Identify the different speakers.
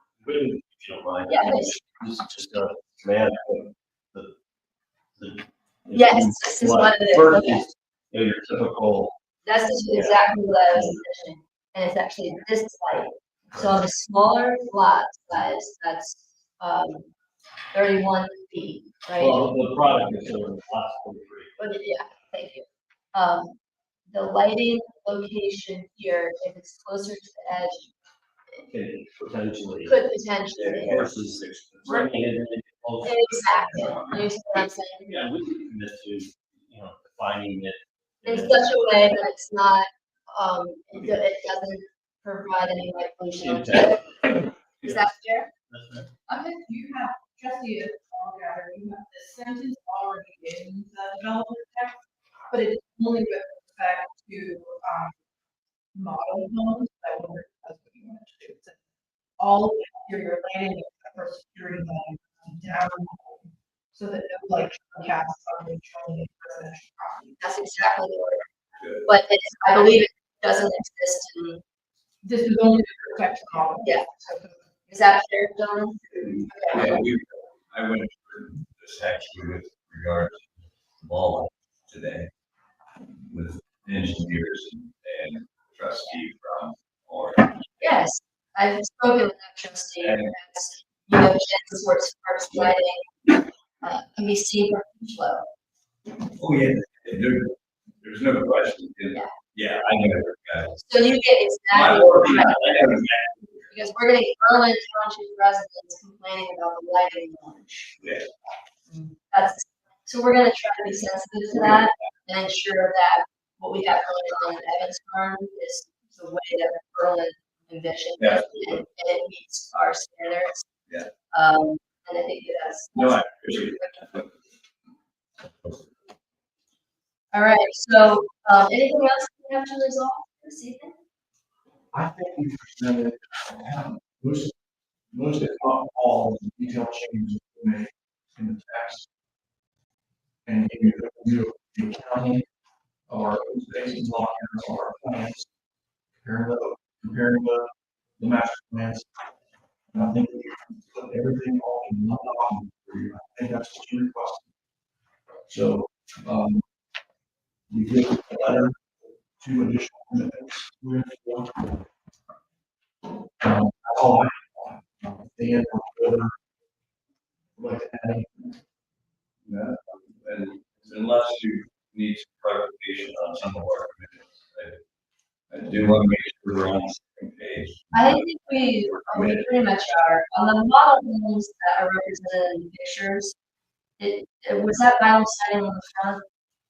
Speaker 1: Wouldn't, if you don't mind.
Speaker 2: Yeah, please.
Speaker 1: This is just a command of the, the.
Speaker 2: Yes, this is what it is,
Speaker 1: First
Speaker 2: okay.
Speaker 1: is, you know, your typical,
Speaker 2: That's just exactly what I was envisioning, and it's actually this light. So on the smaller lot size, that's, um, thirty-one feet, right?
Speaker 1: well, the product is sort of last forty-three.
Speaker 2: But, yeah, thank you. Um, the lighting location here, if it's closer to the edge,
Speaker 1: Okay, potentially.
Speaker 2: could potentially.
Speaker 1: Versus six. Right.
Speaker 2: Exactly, you understand what I'm saying?
Speaker 1: Yeah, we can commit to, you know, defining it.
Speaker 2: in such
Speaker 1: and-
Speaker 2: a way that it's not, um, it do- it doesn't provide any light pollution.
Speaker 1: Impact.
Speaker 2: Is that fair?
Speaker 1: That's right.
Speaker 3: Okay, you have, trustee, Algar, you have the sentence already in the development text, but it's only with respect to, um, model homes, I wonder if that's what you want to do. So All of your lighting except for security lighting comes down, so that no light can cast on the controlling residential property.
Speaker 2: That's exactly the word. But it's, I believe it doesn't exist in,
Speaker 3: This is only to protect model.
Speaker 2: Yeah.
Speaker 3: So the
Speaker 2: is that fair, John?
Speaker 4: Yeah, uh, we, I went through the section with regards to ball today with engineers and trustee from Orange.
Speaker 2: Yes, I've spoken with that trustee, and that's, you know, Jen's works for lighting, uh, can be seen from each level.
Speaker 4: Oh, yeah. and there- there's no question. and- Yeah, I never got it.
Speaker 2: So you get
Speaker 4: My
Speaker 2: exactly
Speaker 4: work,
Speaker 2: what
Speaker 4: I
Speaker 2: you're
Speaker 4: never got it.
Speaker 2: because we're getting Berlin Township residents complaining about the lighting launch.
Speaker 4: Yeah.
Speaker 2: That's, so we're gonna try to be sensitive to that and ensure that what we have going on in Evans Farm is the way that Berlin envisioned.
Speaker 4: Yeah.
Speaker 2: And and it meets our standards.
Speaker 4: Yeah.
Speaker 2: Um, and I think that that's.
Speaker 4: No, I appreciate
Speaker 2: All right, so, um, anything else we have to resolve this evening?
Speaker 5: I think we presented, um, most, most if not all of the detailed changes we made in the text. And give you the view of the county, our open spaces law, and our plans, comparing the, comparing the, the master plans. And I think we put everything all in one document for you. I think that's what you requested. So, um, we did a letter, two additional commitments, we're going to um, all I, um, Dan, whatever. Like, I,
Speaker 4: that. And unless you need some clarification on some of our commitments, I, I do want to make sure we're on the same page.
Speaker 2: I think we, we pretty much are, on the model homes that are represented in the pictures, it, it was that vinyl siding on the front